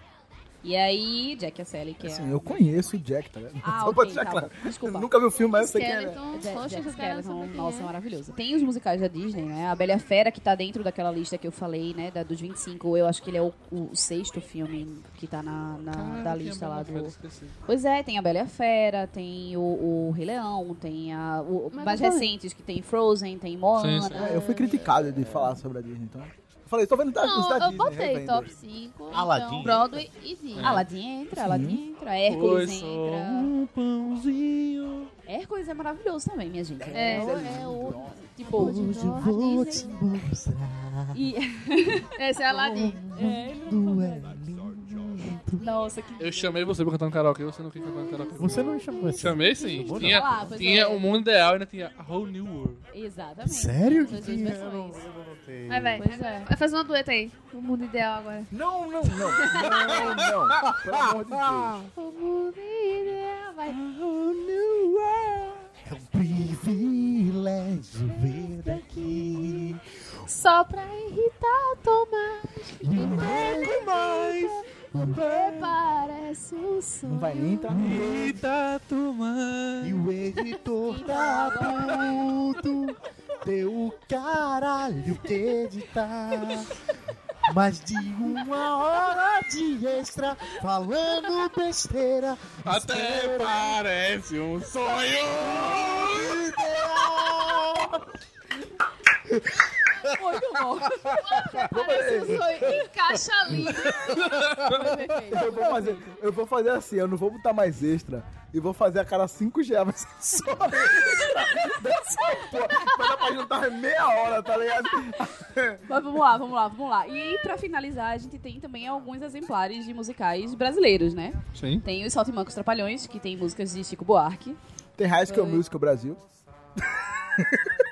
E aí, Jack Asselli, que é. Assim, eu conheço o Jack, tá ligado? Ah, Só ok, pra deixar tá claro. bom. Desculpa. Nunca vi o filme, mas sei quem é. Skeleton, Jack- poxa, Jack eu quero Skeleton, saber quem nossa, é. maravilhoso. Tem os musicais da Disney, né? A Bela e a Fera, que tá dentro daquela lista que eu falei, né? Da, dos 25. Eu acho que ele é o, o sexto filme que tá na, na- da lista lá do. Pois é, tem a Bela e a Fera, tem o, o Rei Leão, tem a. O, Mas mais eu falei. recentes, que tem Frozen, tem Moana. Sim, sim. É, Eu fui criticado de falar sobre a Disney, então. Eu falei, tô vendo da, os Não, da é eu Disney. botei revendo. top 5. Aladdin Então, entra. Broadway e Disney. Aladdin entra, Aladdin entra, Hércules entra. um pãozinho. Hércules é maravilhoso também, minha gente. É, É, é, outro. Tipo, Hoje eu vou te e, Esse é Aladdin. é nossa, que Eu chamei você pra cantar um karaokê, você não quer cantar um karaokê. Você não me chamou assim. Chamei sim. Vou Tinha, lá, pois tinha é. o mundo ideal e ainda tinha a whole new world. Exatamente. Sério? As duas Que versões. Vai, vai. Pois é. Vai fazer uma dueta aí. O mundo ideal agora. Não, não, não. Não, não. Pelo amor de Deus. O mundo ideal vai. É um privilégio vir aqui. Só pra irritar, tomar. Hum. Nunca mais. Parece um sonho. Não vai nem entrar. tá Eita, E o editor tá puto. Deu o caralho que editar. Mais de uma hora de extra falando besteira. Até parece um sonho. Muito bom. Parece um sonho. Encaixa lindo. Eu vou, fazer, eu vou fazer assim, eu não vou botar mais extra. E vou fazer a cara 5G, vai ser só extra dessa porra. Vai dar pra juntar meia hora, tá ligado? Mas vamos lá, vamos lá, vamos lá. E pra finalizar, a gente tem também alguns exemplares de musicais brasileiros, né? Sim. Tem os Saltimbancos Trapalhões, que tem músicas de Chico Buarque. Tem High School Musical Brasil.